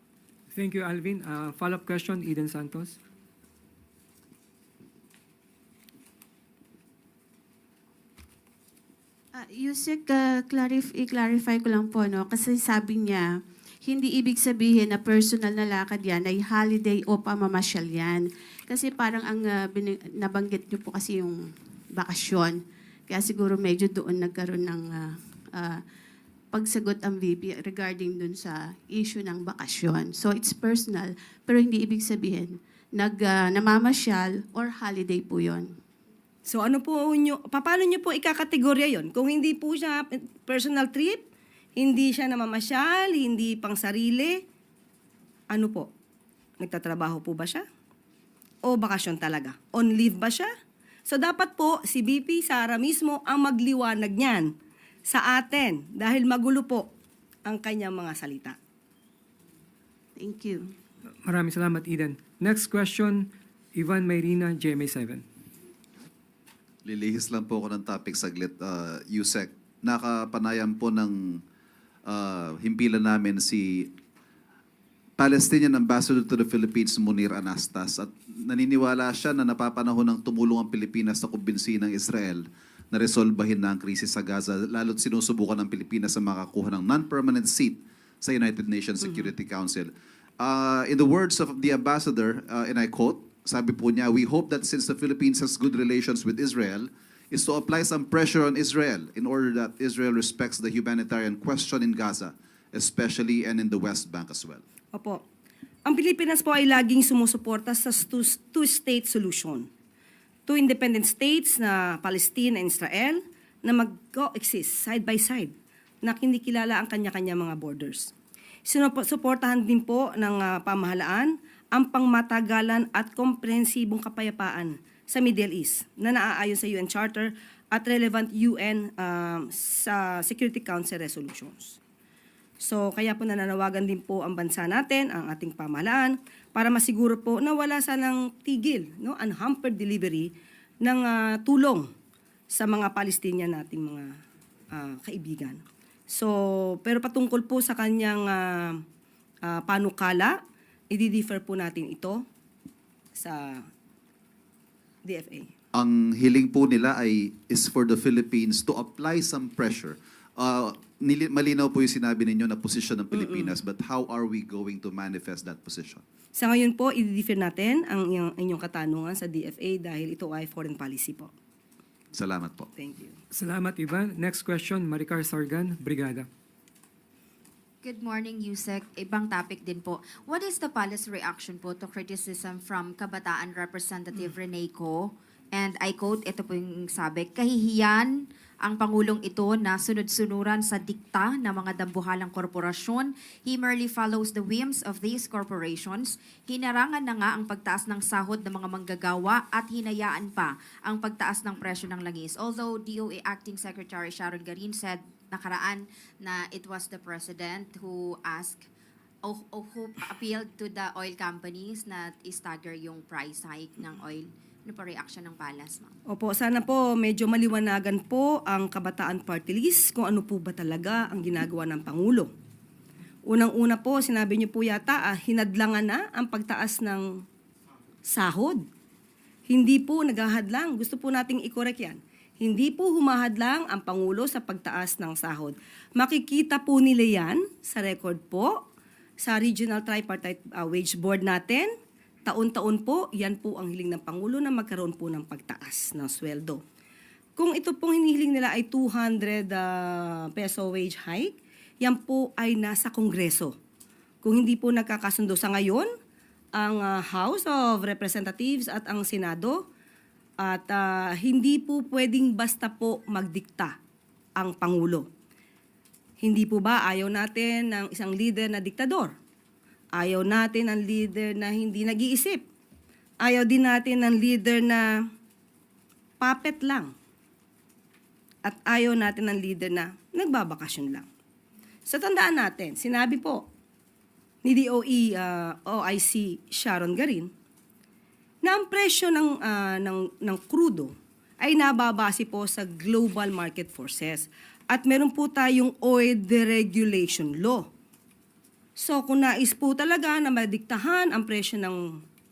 Thank you, Alvin. Uh, follow-up question, Eden Santos. Ah, Yusek, ah, clarif- i-clarify ko lang po, no? Kasi sabi niya, hindi ibig sabihin na personal na lakad yan ay holiday o pamamasyal yan. Kasi parang ang bini- nabanggit niyo po kasi yung bakasyon. Kaya siguro medyo doon nagkaroon ng ah, ah, pagsagot ang VP regarding dun sa issue ng bakasyon. So it's personal, pero hindi ibig sabihin nag ah, namamasyal or holiday po yon. So ano po nyo, paano nyo po ikakategorya yon? Kung hindi po siya personal trip, hindi siya namamasyal, hindi pang sarili, ano po? Nagtatrabaho po ba siya? O bakasyon talaga? On leave ba siya? So dapat po si BP Sara mismo ang magliwanag niyan sa atin dahil magulo po ang kanyang mga salita. Thank you. Maraming salamat, Eden. Next question, Ivan Mayrina, GMA7. Lilihis lang po ako ng topic saglit, uh, Yusek. Nakapanayam po ng uh, himpilan namin si Palestinian Ambassador to the Philippines, Munir Anastas. At naniniwala siya na napapanahon ng tumulong ang Pilipinas sa kumbinsi ng Israel na resolbahin na ang krisis sa Gaza, lalo't sinusubukan ng Pilipinas na makakuha ng non-permanent seat sa United Nations Security Council. Uh, in the words of the ambassador, uh, and I quote, sabi po niya, we hope that since the Philippines has good relations with Israel, is to apply some pressure on Israel in order that Israel respects the humanitarian question in Gaza, especially and in the West Bank as well. Opo. Ang Pilipinas po ay laging sumusuporta sa two- two-state solution. Two independent states na Palestine and Israel na mag-coexist side by side na kinikilala ang kanya-kanya mga borders. Sinuportahan din po ng ah, pamahalaan ang pangmatagalan at komprehensibong kapayapaan sa Middle East na naaayon sa UN Charter at relevant UN um, sa Security Council resolutions. So kaya po nananawagan din po ang bansa natin, ang ating pamahalaan, para masiguro po na wala sanang tigil, no, unhampered delivery ng ah, tulong sa mga Palestinian nating mga ah, kaibigan. So, pero patungkol po sa kanyang ah, ah, panukala, i-differ po natin ito sa DFA. Ang hiling po nila ay is for the Philippines to apply some pressure. Uh, nili- malinaw po yung sinabi ninyo na posisyon ng Pilipinas, but how are we going to manifest that position? Sa ngayon po, i-differ natin ang inyong, inyong katanungan sa DFA dahil ito ay foreign policy po. Salamat po. Thank you. Salamat, Ivan. Next question, Maricar Sargan, Brigada. Good morning, Yusek. Ibang topic din po. What is the palace reaction po to criticism from Kabataan Representative Rene Co? And I quote, ito po yung sabi, kahihiyan ang Pangulong ito na sunod-sunuran sa dikta ng mga dambuhalang korporasyon. He merely follows the whims of these corporations. Hinarangan na nga ang pagtaas ng sahod ng mga manggagawa at hinayaan pa ang pagtaas ng presyo ng langis. Although DOA Acting Secretary Sharon Garin said nakaraan na it was the president who asked o, o who appealed to the oil companies na i-stagger yung price hike ng oil. Ano pa reaction ng Palas, ma'am? Opo, sana po medyo maliwanagan po ang Kabataan Party List kung ano po ba talaga ang ginagawa ng Pangulo. Unang-una po, sinabi niyo po yata, ah, hinadlangan na ang pagtaas ng sahod. Hindi po naghahadlang. Gusto po nating i-correct yan. Hindi po humahadlang ang Pangulo sa pagtaas ng sahod. Makikita po nila yan sa record po sa Regional Tripartite uh, Wage Board natin. Taon-taon po, yan po ang hiling ng Pangulo na magkaroon po ng pagtaas ng sweldo. Kung ito pong hinihiling nila ay 200 uh, peso wage hike, yan po ay nasa Kongreso. Kung hindi po nagkakasundo sa ngayon, ang uh, House of Representatives at ang Senado, at uh, hindi po pwedeng basta po magdikta ang Pangulo. Hindi po ba ayaw natin ng isang leader na diktador? Ayaw natin ng leader na hindi nag-iisip. Ayaw din natin ng leader na puppet lang. At ayaw natin ng leader na nagbabakasyon lang. So tandaan natin, sinabi po ni DOE uh, OIC Sharon Garin na ang presyo ng, ah, ng, ng krudo ay nababase po sa global market forces. At meron po tayong oil deregulation law. So kung nais po talaga na madiktahan ang presyo ng,